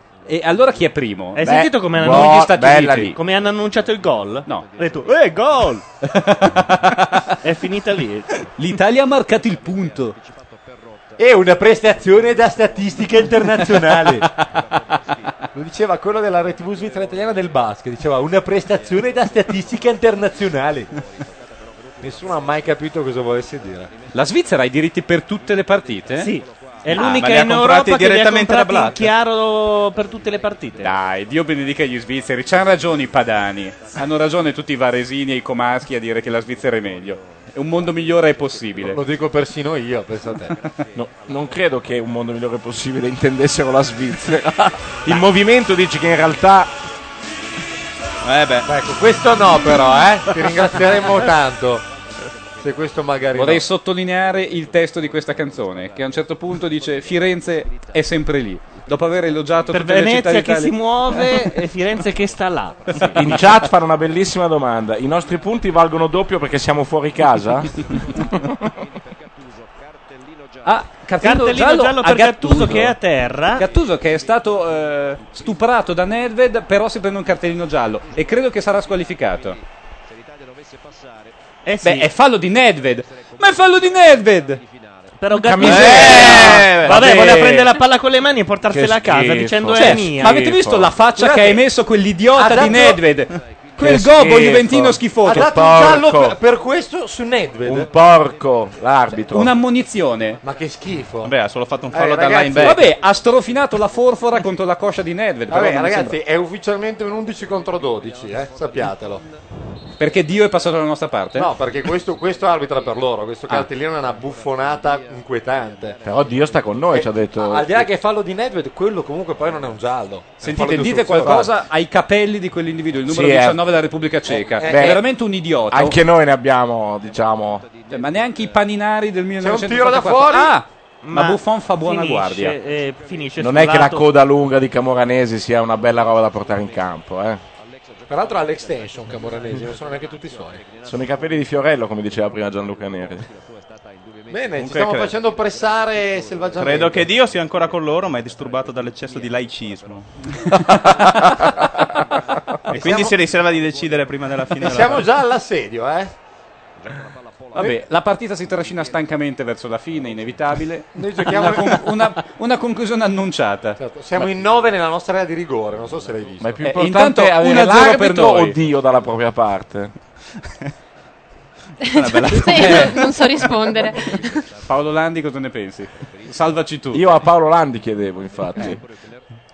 E allora chi è primo? Hai Beh, sentito come hanno, buo- annunciato gli Stati bella Uniti? lì. Come hanno annunciato il gol? No. Ha detto, eh, gol! È finita lì. L'Italia ha marcato il punto. È una prestazione da statistica internazionale. Lo diceva quello della RTV svizzera italiana del basket, diceva una prestazione da statistica internazionale. Nessuno ha mai capito cosa volesse dire. La Svizzera ha i diritti per tutte le partite? Sì. È Ah, ma l'unica li ha in comprati Europa che li ha direttamente da comprati in Blatter. chiaro per tutte le partite. Dai, Dio benedica gli svizzeri. C'hanno ragione i padani. Hanno ragione tutti i varesini e i comaschi a dire che la Svizzera è meglio. Un mondo migliore è possibile. Lo dico persino io, pensa a te. No, non credo che un mondo migliore possibile intendessero la Svizzera. Il movimento dice che in realtà. Eh beh. Ecco, questo no però, eh. Ti ringrazieremo tanto. Se questo magari no. Vorrei sottolineare il testo di questa canzone, che a un certo punto dice Firenze è sempre lì. Dopo aver elogiato Per tutte Venezia le che città d'Italia- si muove e Firenze che sta là. In chat fanno una bellissima domanda. I nostri punti valgono doppio perché siamo fuori casa? Ah, cartellino, Cartellino giallo, per Gattuso, che è a terra. Gattuso che è stato eh, stuprato da Nedved, però si prende un cartellino giallo e credo che sarà squalificato. Eh sì, Beh, è fallo di Nedved. Ma è fallo di Nedved! però Gattuso... miseria! Eh, vabbè, Vabbè. voleva prendere la palla con le mani e portarsela a Che casa schifo. dicendo Cioè, è mia. ma avete visto la faccia "Eh, Guardate, che ha emesso quell'idiota ha dato- di Nedved? Quel schifo. gobbo juventino ha schifoso. dato un giallo porco. per, per questo su Nedved. Un porco, l'arbitro. Un'ammonizione. Ma che schifo. Certo. Vabbè, ha solo fatto un fallo Eh, da ragazzi, linebacker. Vabbè, ha strofinato la forfora contro la coscia di Nedved. però Vabbè, non mi ragazzi, è ufficialmente un 11 contro 12, eh? sappiatelo. sembra. Perché Dio è passato dalla nostra parte? No, perché questo, questo arbitra per loro, questo Ah. cartellino è una buffonata inquietante. Però Dio Eh, sta con Eh, noi, ci ha Ah, detto. Al di là che fallo di Nedved, quello comunque poi non è un giallo. Sentite, dite qualcosa ai capelli di quell'individuo, il numero Sì, eh. 19 della Repubblica Ceca. Eh, eh, è beh, veramente un idiota. Anche noi ne abbiamo, diciamo. Cioè, ma neanche i paninari del tiro 1984. da fuori. Ah, ma, Buffon fa buona finisce, guardia. eh, finisce Non sul è che la lato. coda lunga di Camoranesi sia una bella roba da portare in campo, eh. Peraltro ha l'extension camoranesi, non sono neanche tutti i suoi. Sono i capelli di Fiorello, come diceva prima Gianluca Neri. Bene, ci stiamo credo- facendo pressare selvaggiamente. Credo che Dio sia ancora con loro, ma è disturbato dall'eccesso di laicismo. e quindi si riserva di decidere prima della fine. E della siamo partita. già all'assedio, eh? Vabbè, la partita si trascina stancamente verso la fine, inevitabile. Noi giochiamo- una, con- una- una conclusione annunciata. Esatto, Siamo in 9 nella nostra area di rigore, non so se l'hai visto. Ma è più Eh, importante intanto avere 1-0 l'arbitro per o noi. Dio dalla propria Eh. parte? Sì, non- Eh, non so rispondere. Paolo Landi, cosa ne pensi? Salvaci tu. Io a Paolo Landi chiedevo, infatti. Un